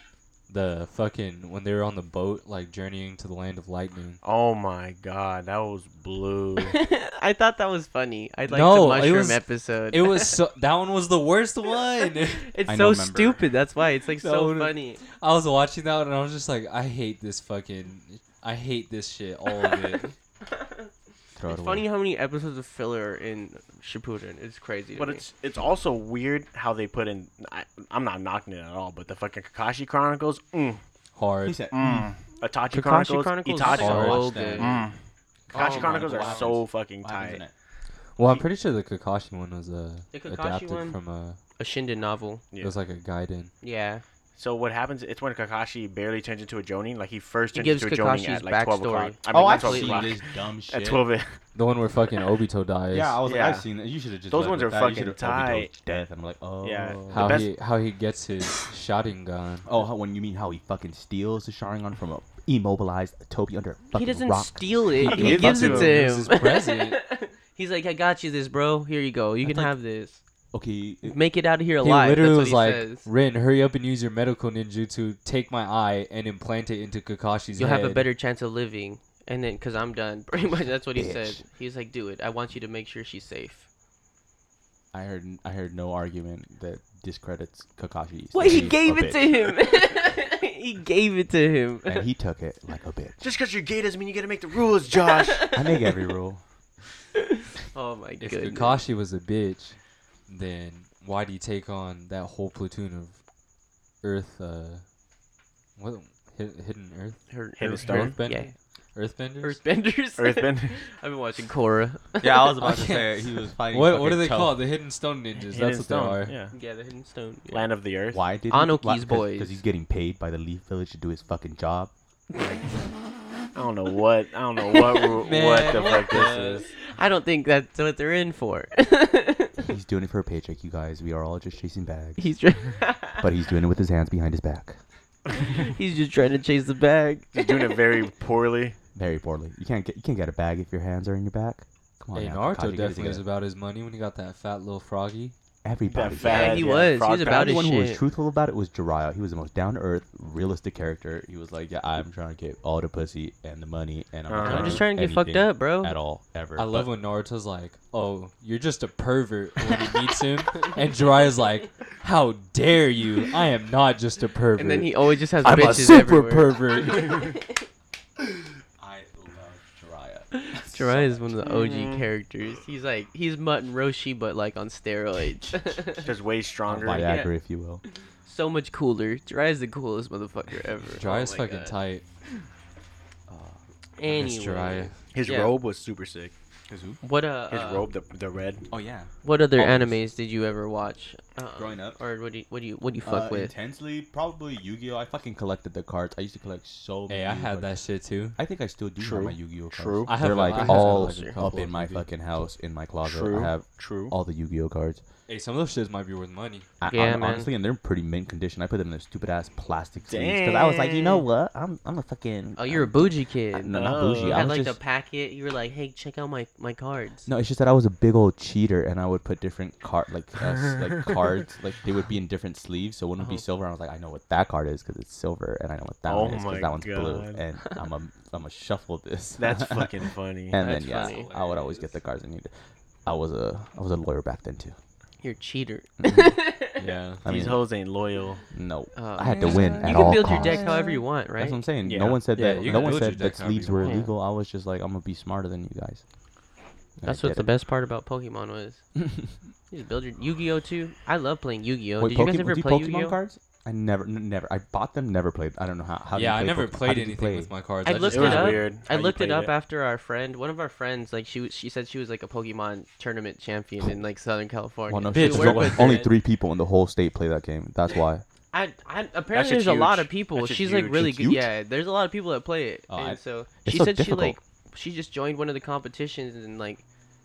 The fucking when they were on the boat, like journeying to the land of lightning. Oh my god, that was blue. I thought that was funny. I like No, the it mushroom was- episode. It was so that one was the worst one. It's I so know, remember. stupid. That's why it's like That so one- funny. I was watching that one and I was just like, I hate this fucking, I hate this shit, all of it. Throw It's it away. funny how many episodes of filler are in Shippuden. It's crazy. to but me. it's it's also weird how they put in. I, I'm not knocking it at all, but the fucking Kakashi Chronicles, mm, He Hard. said, mm, Itachi Kakashi Chronicles, Chronicles Oh, is Itachi, so good. Watch that. mm. Kakashi my Chronicles Oh God. are so fucking "What happens in tight. it?" Well, I'm pretty sure the Kakashi one was uh, The Kakashi adapted one- from a. A Shinden novel. Yeah. It was like a Gaiden. Yeah. So what happens? It's when Kakashi barely turns into a Jonin. Like he first It turns gives into a Jonin Kakashi's at like twelve o'clock. backstory. I oh, not I've 12 seen o'clock. this dumb shit. At twelve, it- The one where fucking Obito dies. Yeah, I was Yeah. like, I've seen that. You should have just. Those led ones with that. are You fucking should've overdosed tight. to Death. I'm like, oh. Yeah. How best- he how he gets his shotting gun. Oh, how, when you mean how he fucking steals the Sharingan from a immobilized Toby under a fucking He doesn't rock. steal it. He He, gives gives it it to him. to It's him. his present. He's like, I got you this, bro. Here you go. You That's can like- have this. Okay. it- Make it out of here He alive. literally That's what was he like, says. "Rin, hurry up and use your medical ninjutsu. Take my eye and implant it into Kakashi's You'll head." have a better chance of living. And then, because I'm done. Pretty much that's what he Bitch. said. He's like, do it. I want you to make sure she's safe. I heard. I heard no argument that discredits Kakashi. Well, he gave it to him. he gave it to him. And he took it like a bitch. just because you're gay doesn't mean you got to make the rules, Josh. I make every rule. Oh my If goodness. Kakashi was a bitch, then why do you take on that whole platoon of Earth? Uh, what hid, hidden Earth? Her, Hit her, a stone? her, Earthbenders? yeah, Earthbenders? Earthbenders. Earthbender. I've been watching Korra. Yeah, I was about to say, he was fighting. what what are they called? The Hidden Stone Ninjas. Hidden That's what stone, they are. Yeah. Yeah, the Hidden Stone. Yeah. Land of the Earth. Why did Anoki's boys. Because he's getting paid by the Leaf Village to do his fucking job. I don't know what. I don't know what. ru- what the Man, fuck this Uh, the- is. I don't think that's what they're in for. He's doing it for a paycheck, you guys. We are all just chasing bags. he's try- But he's doing it with his hands behind his back. he's just trying to chase the bag. He's doing it very poorly. Very poorly. You can't get you can't get a bag if your hands are in your back. Come on, Hey, now, Naruto Kakashi, get it definitely was together. about his money when he got that fat little froggy. everybody. That fat- yeah, he yeah, was. He frog was about pound. his Anyone shit. who was truthful about it was Jiraiya. He was the most down to earth, realistic character. He was like, "Yeah, I'm trying to get all the pussy and the money, and I'm, not Uh-huh. I'm just do trying to get fucked anything up, bro. at all ever." I love when Naruto's like, "Oh, you're just a pervert" when he meets him, and Jiraiya's like, "How dare you? I am not just a pervert. And then he Oh always just has I'm a bitches super everywhere. pervert." I love Jiraiya. Jiraiya is one of the OG characters. He's like he's Mutt and Roshi, but like on steroids. Just way stronger. Oh, yeah. Viagra, if you will. so much cooler. Jiraiya's the coolest motherfucker ever. Jiraiya's Oh my fucking God. tight. I miss Anyway, Jiraiya. His Yeah. robe was super sick. Cause who? what uh, His uh, robe, the the red. Oh yeah. What other Always. animes did you ever watch? Uh, Growing up? Uh, or what do you what do you what do you fuck with? Intensely, probably Yu-Gi-Oh. I fucking collected the cards. I used to collect so many. Hey, I had that shit too. I think I still do True. have my Yu-Gi-Oh. Cards. True. I have They're a- I like have all like a up couple in of my Yu-Gi-Oh. fucking house in my closet. True. I have True. all the Yu-Gi-Oh cards. Hey, some of those shits might be worth money. I, Yeah, hon- man. honestly, and they're in pretty mint condition. I put them in their stupid ass plastic sleeves because I was like, you know Dang. what? I'm I'm a fucking. Oh, you're a I'm- bougie kid. I- No, not Oh. bougie. you I had was like just- the packet. You were like, hey, check out my my cards. No, it's just that I was a big old cheater, and I would put different card like uh, s- like cards like they would be in different sleeves. So one would be Oh. silver. and I was like, I know what that card is because it's silver, and I know what that Oh one is my because that one's blue. God. And I'm a I'm a shuffle this. That's fucking funny. and That's then yeah, funny. I would always get the cards I needed. I was a I was a lawyer back then too. You're a cheater. Yeah. I These mean, hoes ain't loyal. no, Oh. I had to win you at can all build your costs. deck however you want, right? That's what I'm saying. Yeah. No one said Yeah, that. you No can one build your said that deck however sleeves you were want. illegal. I was just like, I'm gonna be smarter than you guys. And I That's what's did the it. best part about Pokemon was. You just build your Yu-Gi-Oh too. I love playing Yu-Gi-Oh. Wait, did you guys Pokemon- ever do you play Pokemon Yu-Gi-Oh? cards? I never, n- never. I bought them, never played. I don't know how. how do you yeah, I play never Pokemon? How played did you anything play? with my cards. I just looked it was kinda- it up. weird how I you looked it played up it. after our friend. One of our friends, like she, was- she said she was like a Pokemon tournament champion in like Southern California. Well, no, She shit, Bitch, work worked there's with only it. three people in the whole state play that game. That's why. I, I apparently shit's there's a lot huge. of people. That shit's She's huge. like really It's good. huge? Yeah, there's a lot of people that play it. Oh, and I- so it's she so said she difficult. like she just joined one of the competitions and like